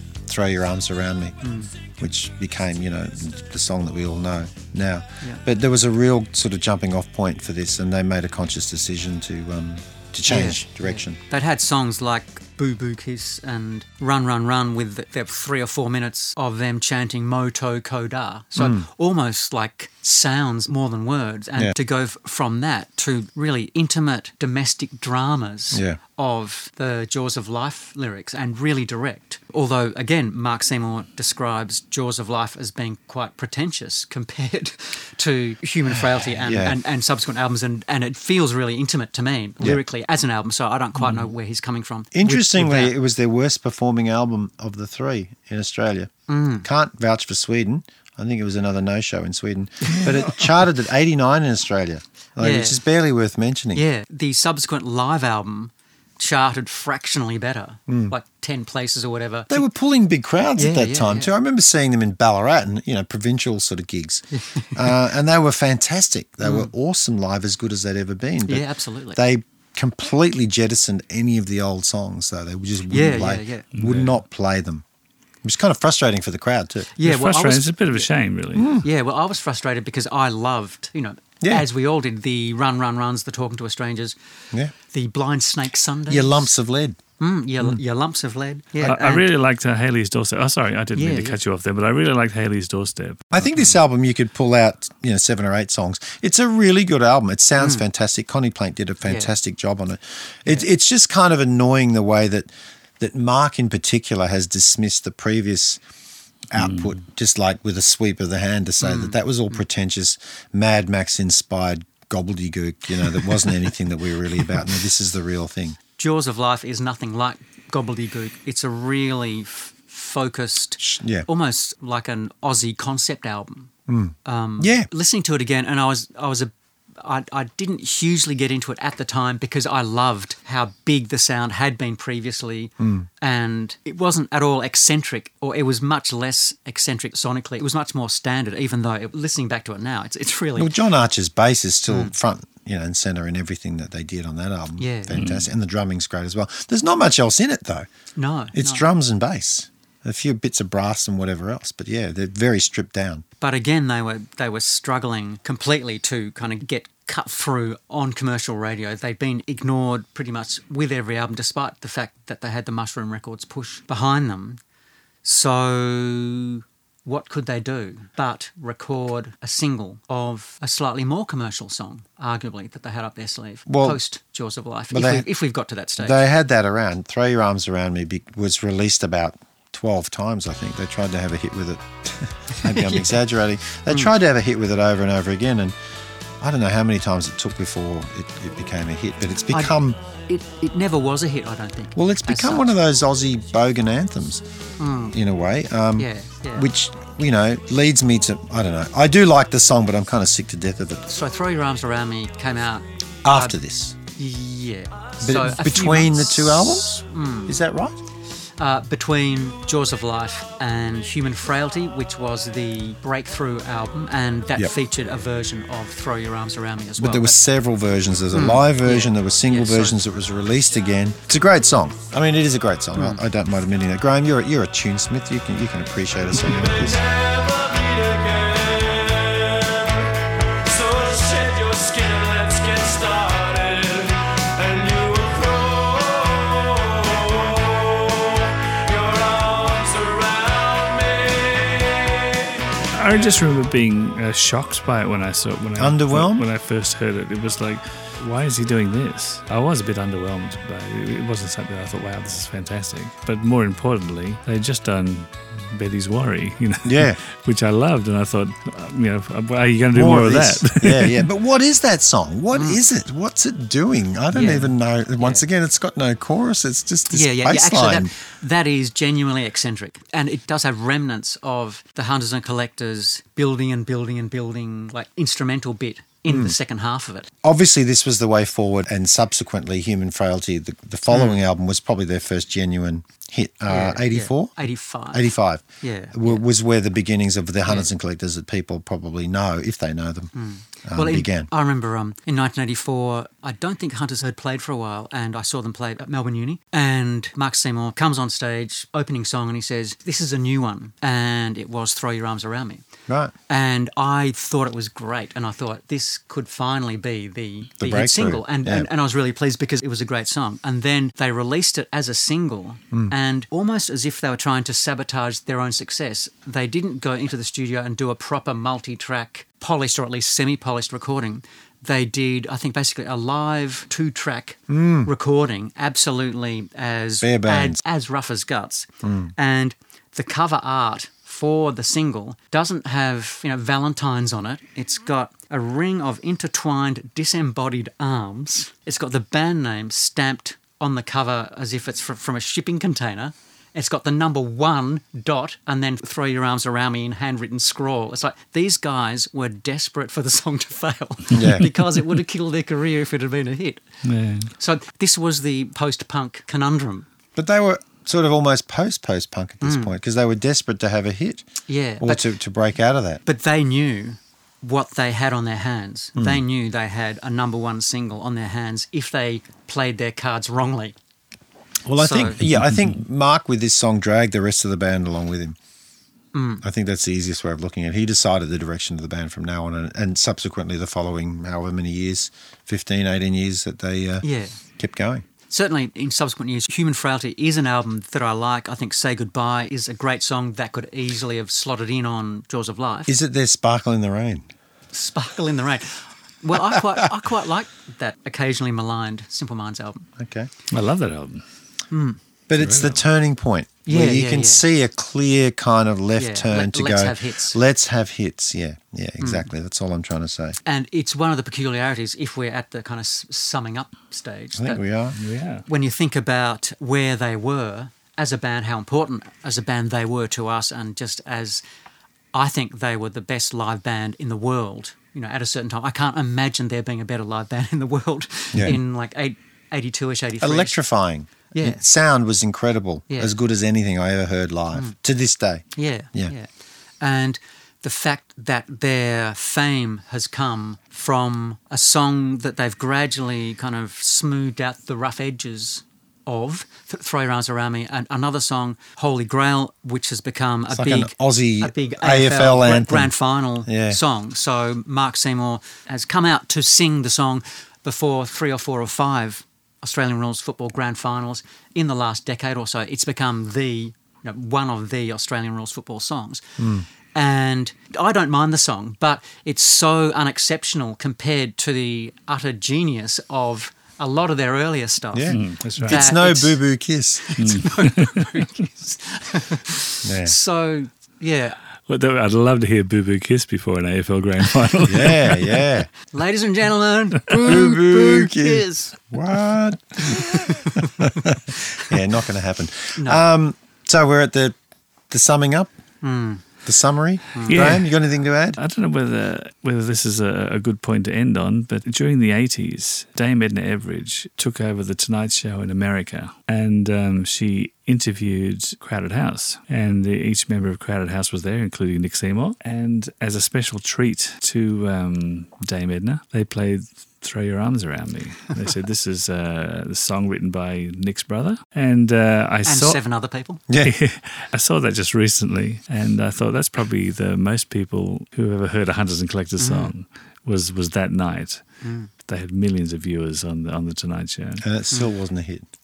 Throw Your Arms Around Me, which became, you know, the song that we all know now. Yeah. But there was a real sort of jumping off point for this, and they made a conscious decision to um, to change Yeah. direction. They'd had songs like Boo Boo Kiss and Run Run Run with the, their three or four minutes of them chanting Moto Koda. So almost like sounds more than words. And Mm. Yeah. to go f- from that to really intimate domestic dramas Yeah. of the Jaws of Life lyrics and really direct. Although, again, Mark Seymour describes Jaws of Life as being quite pretentious compared to Human Frailty and, Yeah. and, and subsequent albums, and, and it feels really intimate to me lyrically as an album. So I don't quite know where he's coming from. with- with Mm. Interestingly, that. it was their worst performing album of the three in Australia. Mm. Can't vouch for Sweden. I think it was another no show in Sweden, but it charted at 89 in Australia, like, Yeah. which is barely worth mentioning. yeah, the subsequent live album charted fractionally better, like 10 places or whatever. Mm. They were pulling big crowds at Yeah, that yeah, time yeah. too. I remember seeing them in Ballarat and you know provincial sort of gigs, uh, and they were fantastic. They were awesome live, as good as they'd ever been. But Mm. Yeah, absolutely. They completely jettisoned any of the old songs, though. They just wouldn't Yeah, play, yeah, would not play them. It was kind of frustrating for the crowd too. yeah, it's well, I frustrating. was Mm. it's a bit of a shame, really. Yeah, well, I was frustrated because I loved, you know, Yeah. as we all did, the run, run, runs, the talking to a strangers, Yeah, the blind snake Sunday, your lumps of lead. mm, your, your lumps of lead. Yeah, I, I and- really liked uh, Haley's doorstep. Oh, sorry, I didn't Yeah, mean to yeah. cut you off there, but I really liked Haley's doorstep. I think this album you could pull out, you know, seven or eight songs. It's a really good album. It sounds fantastic. Connie Plank did a fantastic job on it. It, It's just kind of annoying the way that that Mark in particular has dismissed the previous output, just like with a sweep of the hand to say that that was all pretentious, Mad Max inspired gobbledygook. You know, that wasn't anything that we were really about. No, this is the real thing. Jaws of Life is nothing like Gobbledygook. It's a really f- focused, yeah. almost like an Aussie concept album. Yeah, Listening to it again, and I was, I was a, I, I didn't hugely get into it at the time because I loved how big the sound had been previously, Hmm. and it wasn't at all eccentric, or it was much less eccentric sonically. It was much more standard, even though it, listening back to it now, it's it's really Well, John Archer's bass is still front, you know, and center in everything that they did on that album. Hmm. Yeah. fantastic, and the drumming's great as well. There's not much else in it though. no, It's no. drums and bass, a few bits of brass and whatever else. But yeah, they're very stripped down. But again, they were they were struggling completely to kind of get cut through on commercial radio. They'd been ignored pretty much with every album, despite the fact that they had the Mushroom Records push behind them. So, what could they do but record a single of a slightly more commercial song, arguably that they had up their sleeve Well, post Jaws of Life, but if, they- we, if we've got to that stage. They had that around. Throw Your Arms Around Me be- was released about 12 times, I think. They tried to have a hit with it. Maybe I'm exaggerating. Hmm. They tried to have a hit with it over and over again. And I don't know how many times it took before it, it became a hit, but it's I- become. it, it never was a hit, I don't think. Well, it's as become such. one of those Aussie bogan anthems, in a way. Um, Yeah, Hmm. yeah. Which you know leads me to I don't know. I do like the song, but I'm kind of sick to death of it. So, Throw Your Arms Around Me came out After this, Yeah. but Uh, So a few between the months, Hmm. two albums, is that right? Uh, between Jaws of Life and Human Frailty, which was the breakthrough album, and that Yep. featured a version of Throw Your Arms Around Me as well. But there were several versions. There's a live version. There were single Hmm. Yeah, so- versions that was released again. It's a great song. I mean, it is a great song. Hmm. I, I don't mind admitting that. Graham, you're a, you're a tunesmith. You can you can appreciate a song like this. So shed your skin and let's get started. And you will throw your arms around me. I just remember being uh, shocked by it when I saw it. When I, Underwhelmed? When I first heard it, it was like, why is he doing this? I was a bit underwhelmed, but it it wasn't something I thought, wow, this is fantastic. But more importantly, they'd just done Betty's Worry, you know, Yeah. which I loved, and I thought, uh, you know, are you going to do More more, of of this. that? yeah, yeah. But what is that song? What is it? What's it doing? I don't Mm. Yeah. even know. Once again, it's got no chorus. It's just this yeah, yeah, yeah. bass Actually, line. that, that is genuinely eccentric, and it does have remnants of the hunters and collectors building and building and building, like instrumental bit in Mm. the second half of it. Obviously, this Mm. was the way forward, and subsequently, Human Frailty, the, the following album, was probably their first genuine hit, uh, 84? 85. 85 Yeah, w- was where the beginnings of the hunters and collectors that people probably know if they know them um, Mm. in- began I remember um, in 1984, I don't think Hunters had played for a while, and I saw them play at Melbourne Uni. And Mark Seymour comes on stage, opening song, and he says, This is a new one. And it was Throw Your Arms Around Me. right And I thought it was great. And I thought this could finally be the, the, breakthrough, hit single. And, yeah. and, and I was really pleased because it was a great song. And then they released it as a single. Hmm. And almost as if they were trying to sabotage their own success, they didn't go into the studio and do a proper multi track, polished or at least semi polished recording. They did, I think, basically a live two track recording, absolutely as Hmm. Bare bones. as rough as guts. Hmm. And the cover art for the single doesn't have, you know, Valentine's on it. It's got a ring of intertwined disembodied arms. It's got the band name stamped on the cover as if it's fr- from a shipping container. It's got the number one dot and then throw your arms around me in handwritten scrawl. It's like these guys were desperate for the song to fail Yeah. because it would have killed their career if it had been a hit. Yeah. So this was the post-punk conundrum. but they were sort of almost post post punk at this point because they were desperate to have a hit Mm. Yeah, or but- to, to break out of that But they knew what they had on their hands. Hmm. They knew they had a number one single on their hands if they played their cards wrongly. well i so- think yeah i think mark with this song dragged the rest of the band along with him Hmm. I think that's the easiest way of looking at it. He decided the direction of the band from now on and, and subsequently the following however many years, 15, 18 years that they uh, Yeah. kept going. Certainly, in subsequent years, Human Frailty is an album that I like. I think Say Goodbye is a great song that could easily have slotted in on Jaws of Life. Is it their Sparkle in the Rain? Sparkle in the Rain. Well, I quite, I quite like that occasionally maligned Simple Minds album. Okay. I love that album. But it's the turning point Yeah, where you yeah, can yeah. see a clear kind of left Yeah, turn let- to let's go. have hits. Hmm. Let's have hits. Yeah, yeah, exactly. That's all I'm trying to say. And it's one of the peculiarities if we're at the kind of s- summing up stage. I think that- we are. Yeah. when you think about where they were as a band, how important as a band they were to us, and just as I think they were the best live band in the world, you know, at a certain time. I can't imagine there being a better live band in the world Yeah. in like eight, 82 ish, 83. Electrifying. Yeah. It- sound was incredible. Yeah. Mm. As good as anything I ever heard live to this day. Yeah, Yeah. yeah. And the fact that their fame has come from a song that they've gradually kind of smoothed out the rough edges of, Th- Throw Your Arms Around Me, and another song, Holy Grail, which has become a like big an Aussie a big AFL AFL, gra- anthem. grand final Yeah. song. So Mark Seymour has come out to sing the song before three or four or five Australian rules football grand finals in the last decade or so. It's become the you know, one of the Australian rules football songs. Hmm. And I don't mind the song, but it's so unexceptional compared to the utter genius of a lot of their earlier stuff. Yeah. Hmm. Mm. That's right. That- It's no uh, it's- boo boo kiss. yeah. So yeah, Well, though, I'd love to hear Boo Boo Kiss before an AFL grand final. Yeah, yeah. ladies and gentlemen, boo boo kiss. kiss. What? yeah, not going to happen. No. Um, so we're at the the summing up, Mm. the summary. Yeah. Graham, you got anything to add? I don't know whether whether this is a, a good point to end on, but during the 80s, Dame Edna Everidge took over The Tonight Show in America and um, she interviewed Crowded House. And each member of Crowded House was there, including Nick Seymour. And as a special treat to um, Dame Edna, they played Throw Your Arms Around Me. They said, This is uh, the song written by Nick's brother. And uh, I and saw. seven other people. Yeah. I saw that just recently, and I thought that's probably the most people who ever heard a Hunters and Collectors Mm-hmm. song was was that night. Mm. They had millions of viewers on the on the Tonight Show. And Uh, it still Mm. wasn't a hit.